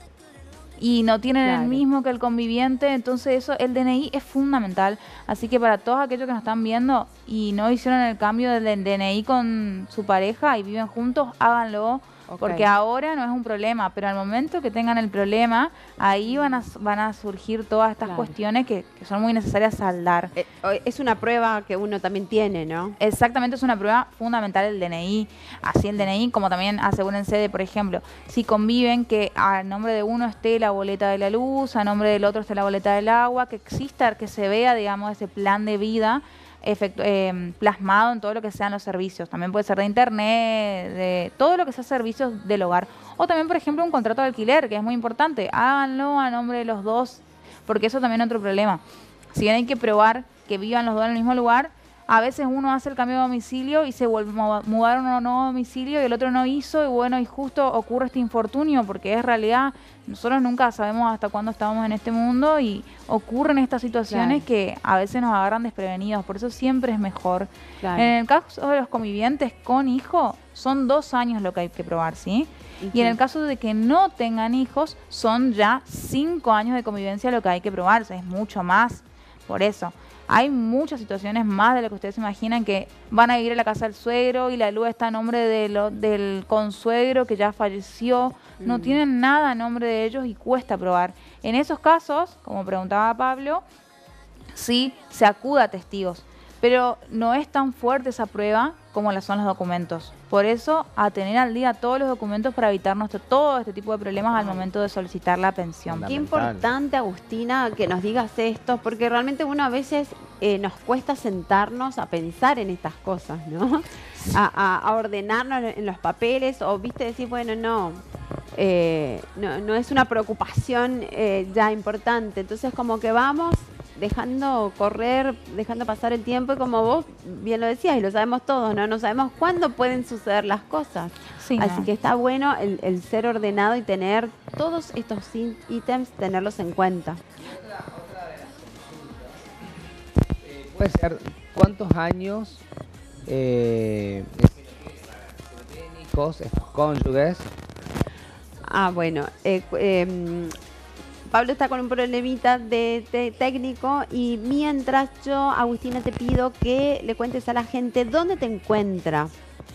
Y no tienen Claro. el mismo que el conviviente, entonces eso, el DNI es fundamental. Así que para todos aquellos que nos están viendo y no hicieron el cambio del DNI con su pareja y viven juntos, háganlo. Porque ahora no es un problema, pero al momento que tengan el problema, ahí van a, van a surgir todas estas Claro. cuestiones que, que son muy necesarias saldar. Eh, es una prueba que uno también tiene, ¿no? Exactamente, es una prueba fundamental el DNI. Así el DNI, como también asegúrense de, por ejemplo, si conviven, que a nombre de uno esté la boleta de la luz, a nombre del otro esté la boleta del agua, que exista, que se vea, digamos, ese plan de vida eh, plasmado en todo lo que sean los servicios. También puede ser de internet, de todo lo que sea servicios del hogar. O también, por ejemplo, un contrato de alquiler, que es muy importante. Háganlo a nombre de los dos, porque eso también es otro problema. Si bien hay que probar que vivan los dos en el mismo lugar, a veces uno hace el cambio de domicilio y se vuelve a un nuevo domicilio y el otro no hizo y bueno, y justo ocurre este infortunio porque es realidad, nosotros nunca sabemos hasta cuándo estamos en este mundo y ocurren estas situaciones Claro. que a veces nos agarran desprevenidos, por eso siempre es mejor. Claro. En el caso de los convivientes con hijo, son dos años lo que hay que probar, ¿sí? Y en el caso de que no tengan hijos, son ya cinco años de convivencia lo que hay que probarse, es mucho más. Por eso, hay muchas situaciones más de lo que ustedes se imaginan que van a ir a la casa del suegro y la luz está a nombre de lo- del consuegro que ya falleció. No Mm. tienen nada a nombre de ellos y cuesta probar. En esos casos, como preguntaba Pablo, sí se acuda a testigos, pero no es tan fuerte esa prueba como la son los documentos. Por eso, a tener al día todos los documentos para evitarnos to- todo este tipo de problemas al momento de solicitar la pensión. Qué importante, Agustina, que nos digas esto, porque realmente uno a veces eh, nos cuesta sentarnos a pensar en estas cosas, ¿no? A, a- a ordenarnos en los papeles o, viste, decir, bueno, no, eh, no, no es una preocupación eh, ya importante. Entonces, como que vamos dejando correr, dejando pasar el tiempo y como vos bien lo decías y lo sabemos todos, ¿no? No sabemos cuándo pueden suceder las cosas. Sí, Así no. que está bueno el, el ser ordenado y tener todos estos ítems, tenerlos en cuenta. Puede ser cuántos años eh, estos cónyuges. Ah, bueno. eh, em, Pablo está con un problemita de, técnico y mientras yo, Agustina, te pido que le cuentes a la gente dónde te encuentra.